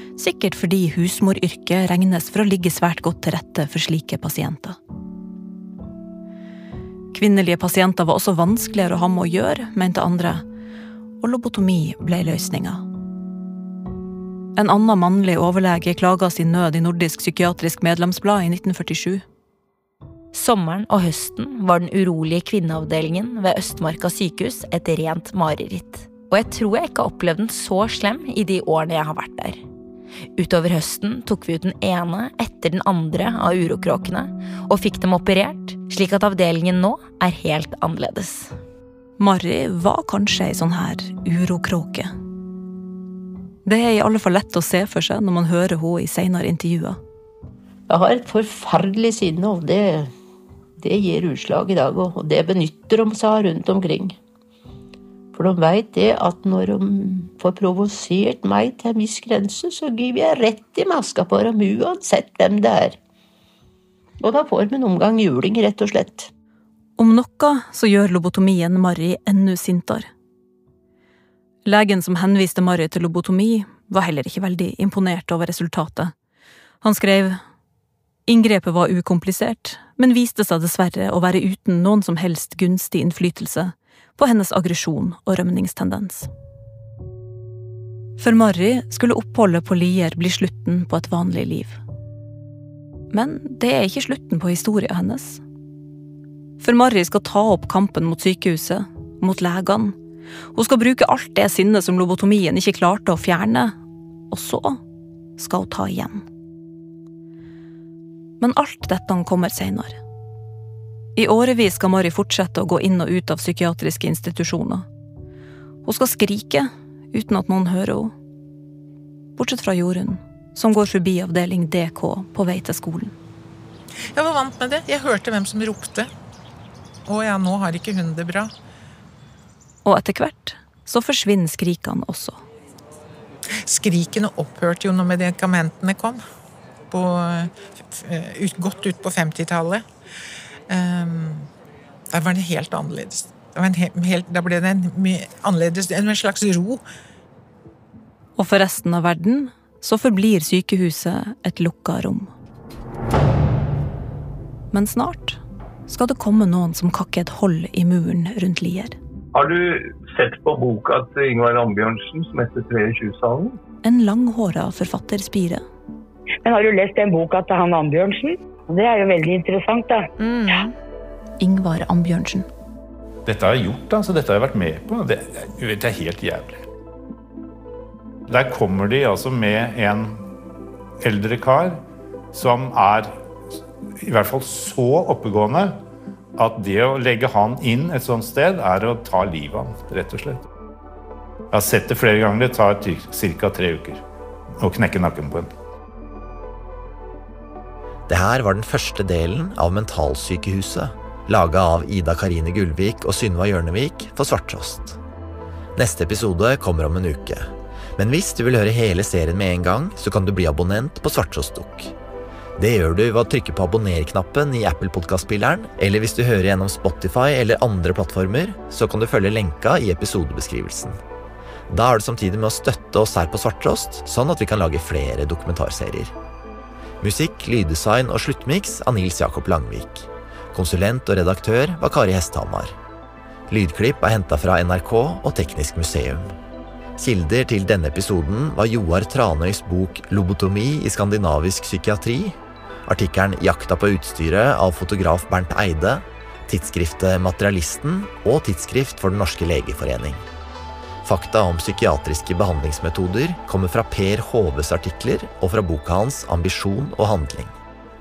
Sikkert fordi husmoryrket regnes for å ligge svært godt til rette for slike pasienter. Kvinnelige pasienter var også vanskeligere å ha med å gjøre, mente andre, og lobotomi ble løsninga. En annen mannlig overlege klaga sin nød i Nordisk psykiatrisk medlemsblad i 1947. Sommeren og høsten var den urolige kvinneavdelingen ved Østmarka sykehus et rent mareritt. Og jeg tror jeg ikke har opplevd den så slem i de årene jeg har vært der. Utover høsten tok vi ut den ene etter den andre av urokråkene og fikk dem operert, slik at avdelingen nå er helt annerledes. Mari var kanskje ei sånn her urokråke. Det er i alle fall lett å se for seg når man hører henne i seinere intervjuer. Jeg har et forferdelig sinne, og det, det gir utslag i dag. Og det benytter de seg av rundt omkring. For de veit det at når de får provosert meg til en viss grense, så gyver jeg rett i maska på dem uansett hvem det er. Og da får vi en omgang juling, rett og slett. Om noe så gjør lobotomien Mari enda sintere. Legen som henviste Mari til lobotomi, var heller ikke veldig imponert over resultatet. Han skrev Inngrepet var ukomplisert, men viste seg dessverre å være uten noen som helst gunstig innflytelse på hennes aggresjon og rømningstendens. For Marry skulle oppholdet på Lier bli slutten på et vanlig liv. Men det er ikke slutten på historien hennes. For Marry skal ta opp kampen mot sykehuset, mot legene. Hun skal bruke alt det sinnet som lobotomien ikke klarte å fjerne, og så skal hun ta igjen. Men alt dette kommer seinere. I årevis skal Mari fortsette å gå inn og ut av psykiatriske institusjoner. Hun skal skrike uten at noen hører henne. Bortsett fra Jorunn, som går forbi avdeling DK på vei til skolen. Jeg var vant med det. Jeg hørte hvem som ropte. Å ja, nå har ikke hun det bra. Og etter hvert så forsvinner skrikene også. Skrikene opphørte jo når medikamentene kom. På, ut, godt ut på 50-tallet. Um, da var det helt annerledes. Helt, da ble det en annerledes, en slags ro. Og for resten av verden så forblir sykehuset et lukka rom. Men snart skal det komme noen som kakker et hold i muren rundt Lier. Har du sett på boka til Ingvar Ambjørnsen som heter 23-salen? En langhåra forfatterspire. Men har du lest den boka til han Ambjørnsen? Det er jo veldig interessant, da. Mm. Ingvar Ambjørnsen. Dette har jeg gjort, altså. Dette har jeg vært med på. Det, det er helt jævlig. Der kommer de altså med en eldre kar som er i hvert fall så oppegående at det å legge han inn et sånt sted, er å ta livet av han, rett og slett. Jeg har sett det flere ganger. Det tar ca. tre uker å knekke nakken på en. Det her var den første delen av Mentalsykehuset, laga av Ida Karine Gullvik og Synva Hjørnevik for Svarttrost. Neste episode kommer om en uke. Men hvis du vil høre hele serien med en gang, så kan du bli abonnent på Svarttrostdukk. Det gjør du ved å trykke på abonner-knappen i Apple Podkast-spilleren, eller hvis du hører gjennom Spotify eller andre plattformer, så kan du følge lenka i episodebeskrivelsen. Da er du samtidig med å støtte oss her på Svarttrost, sånn at vi kan lage flere dokumentarserier. Musikk, lyddesign og sluttmiks av Nils Jakob Langvik. Konsulent og redaktør var Kari Hesthamar. Lydklipp er henta fra NRK og Teknisk museum. Kilder til denne episoden var Joar Tranøys bok 'Lobotomi i skandinavisk psykiatri', artikkelen 'Jakta på utstyret' av fotograf Bernt Eide, tidsskriftet Materialisten og Tidsskrift for Den norske legeforening. Fakta om psykiatriske behandlingsmetoder kommer fra Per Hoves artikler og fra boka hans 'Ambisjon og handling'.